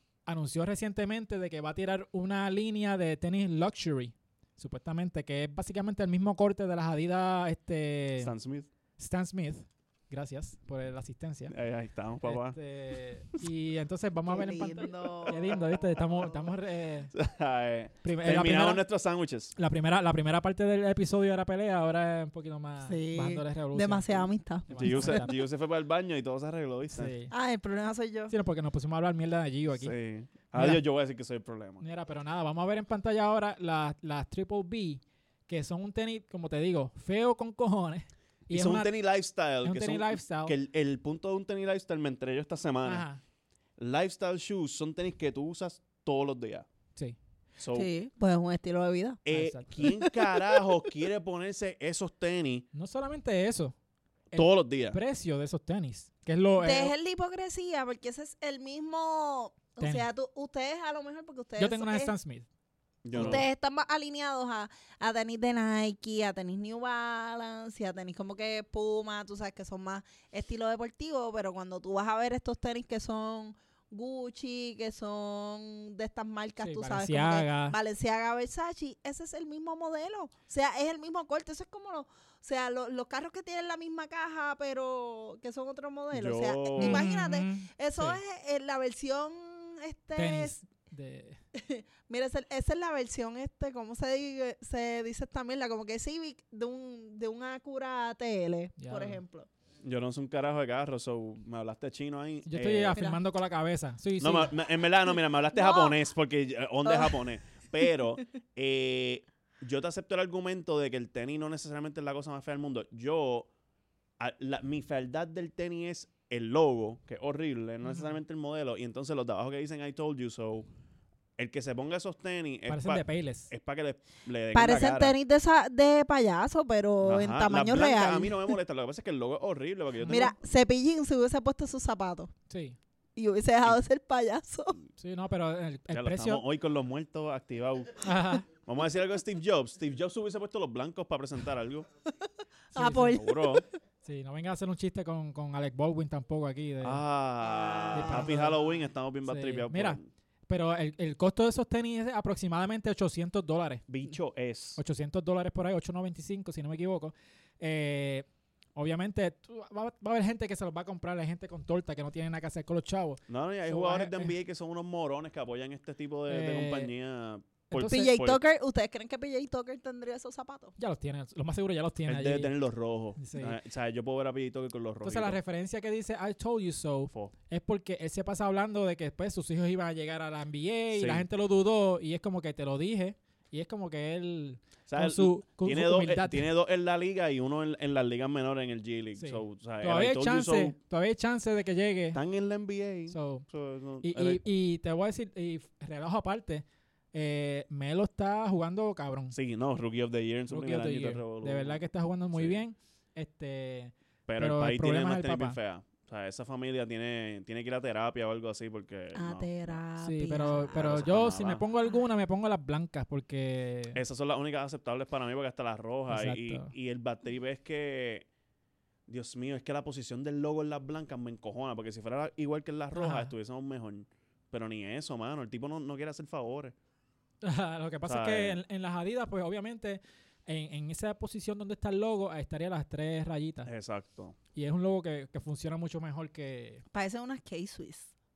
anunció recientemente de que va a tirar una línea de tenis luxury. Supuestamente, que es básicamente el mismo corte de las Adidas este, Stan Smith. Stan Smith. Gracias por la asistencia. Ahí, ahí estamos, Eh, papá. Este, y entonces vamos a ver en pantalla. lindo. Qué lindo, ¿viste? Estamos, estamos eh, Eh, prim- eh, la, Terminamos primera, nuestros sándwiches. la, primera, la primera parte del episodio era pelea, ahora es un poquito más Sí, bajándole revolución. Demasiada amistad. Demasiada Giu se, amistad. Giu se fue para el baño y todo se arregló, ¿viste? Sí. Ah, el problema soy yo. Sí, no, porque nos pusimos a hablar mierda de Gio aquí. Sí. Adiós, yo voy a decir que soy el problema. Mira, pero nada, vamos a ver en pantalla ahora las, las Triple B, que son un tenis, como te digo, feo con cojones. Y, Y, es son una- un tenis lifestyle. es un que tenis son- lifestyle. Que el, el punto de un tenis lifestyle me enteré yo esta semana. Ajá, Lifestyle shoes son tenis que tú usas todos los días. sí. Ah, So, Sí, pues es un estilo de vida. Eh, Exacto. ¿Quién carajo quiere ponerse esos tenis No solamente eso, El- todos los días? precio de esos tenis, que es lo... eh, Dejen la hipocresía, porque ese es el mismo. Tenis. O sea, tú- ustedes a lo mejor, porque ustedes. yo tengo una es- Stan Smith. Yo no. Ustedes están más alineados a, a tenis de Nike, a tenis New Balance, y a tenis como que Puma, tú sabes que son más estilo deportivo, pero cuando tú vas a ver estos tenis que son Gucci, que son de estas marcas, Sí, tú sabes, como que Balenciaga. Balenciaga, Versace, ese es el mismo modelo, o sea, es el mismo corte, eso es como lo- o sea, lo- los carros que tienen la misma caja, pero que son otro modelo, o sea, Yo- eh, imagínate, Ujú, eso Mm, sí. es eh, la versión este tenis de Mira, esa, esa es la versión, este, ¿cómo se, digue- se dice también? La como que Civic de un, de un Acura TL, por Diablo. ejemplo. Yo no soy un carajo de carro, so me hablaste chino ahí. yo estoy Eh, afirmando con la cabeza sí sí no, me- me- en verdad no, mira, me hablaste No. japonés porque eh, onda es Ah. japonés. Pero eh, yo te acepto el argumento de que el tenis no necesariamente es la cosa más fea del mundo. Yo, a- la- mi fealdad del tenis es el logo, que es horrible, no Ujú. necesariamente el modelo. Y entonces los de abajo que dicen I told you so, el que se ponga esos tenis es parecen eh, pa- de Payless es para que le, le den en la Parecen cara. tenis de, esa- de payaso, pero en Ajá, tamaño las blancas real. A mí no me molesta, lo que pasa es que el logo es horrible. Porque yo tengo- Mira, Cepillín se hubiese puesto sus zapatos sí y hubiese dejado de ser payaso. sí no pero el, el Ya lo precio estamos hoy con los muertos activados. Ajá, Vamos a decir algo de Steve Jobs. Steve Jobs hubiese puesto los blancos para presentar algo. sí, Ah, sí, por- Seguro. Sí, no venga a hacer un chiste con, con Alec Baldwin tampoco aquí. de- Ah, Ah. Happy Halloween, estamos bien Pues, Sí. bastripeados. Mira. por- Pero el, el costo de esos tenis es aproximadamente 800 dólares. Bicho es. 800 dólares por ahí, 8.95 si no me equivoco. Eh, obviamente tú- va, va a haber gente que se los va a comprar, hay gente con torta que no tiene nada que hacer con los chavos. No, no, y hay So, jugadores eh, de NBA que son unos morones que apoyan este tipo de, de Eh, compañía. Por, entonces- PJ por- Tucker, ¿ustedes creen que PJ Tucker tendría esos zapatos? Ya los tiene, lo más seguro ya los tiene él allí. debe tener los rojos. Sí. Ah, O sea, yo puedo ver a PJ Tucker con los rojos. Entonces la referencia que dice I told you so es porque él se pasa hablando de que después sus hijos iban a llegar a la NBA y Sí. la gente lo dudó y es como que te lo dije y es como que él con su, con tiene, su dos, eh, humildad. tiene dos en la liga y uno en, en las ligas menores en el G League. Sí. So, o sea, el todavía I hay told you so, chance, todavía hay chance de que llegue. están en la NBA. So, So, no, eh, y, el- y- y te voy a decir, y f- relajo aparte, eh, Melo está jugando cabrón. sí, no, Rookie of the Year en su Rookie primer of the añito Year. revolú. De verdad que está jugando muy Sí. bien. Este, Pero, pero el el país tiene problema es unas el tenis bien papá. feas. O sea, esa familia tiene, tiene que ir a terapia o algo así porque... A Pues no. Ah, terapia. sí, pero, pero eso yo está si mala. me pongo alguna, me pongo las blancas porque... Esas son las únicas aceptables para mí porque hasta las rojas. Y, Exacto. y el batribe es que. Dios mío, es que la posición del logo en las blancas me encojona. Porque si fuera igual que en las rojas, Ajá. estuviésemos mejor. Pero ni eso, mano. El tipo no, no quiere hacer favores. Lo que pasa es que ¿Sabes? en, en las Adidas, pues obviamente, en, en esa posición donde está el logo, ahí estarían las tres rayitas. Eh. Exacto. Y es un logo que, que funciona mucho mejor que Parecen unas K-Swiss.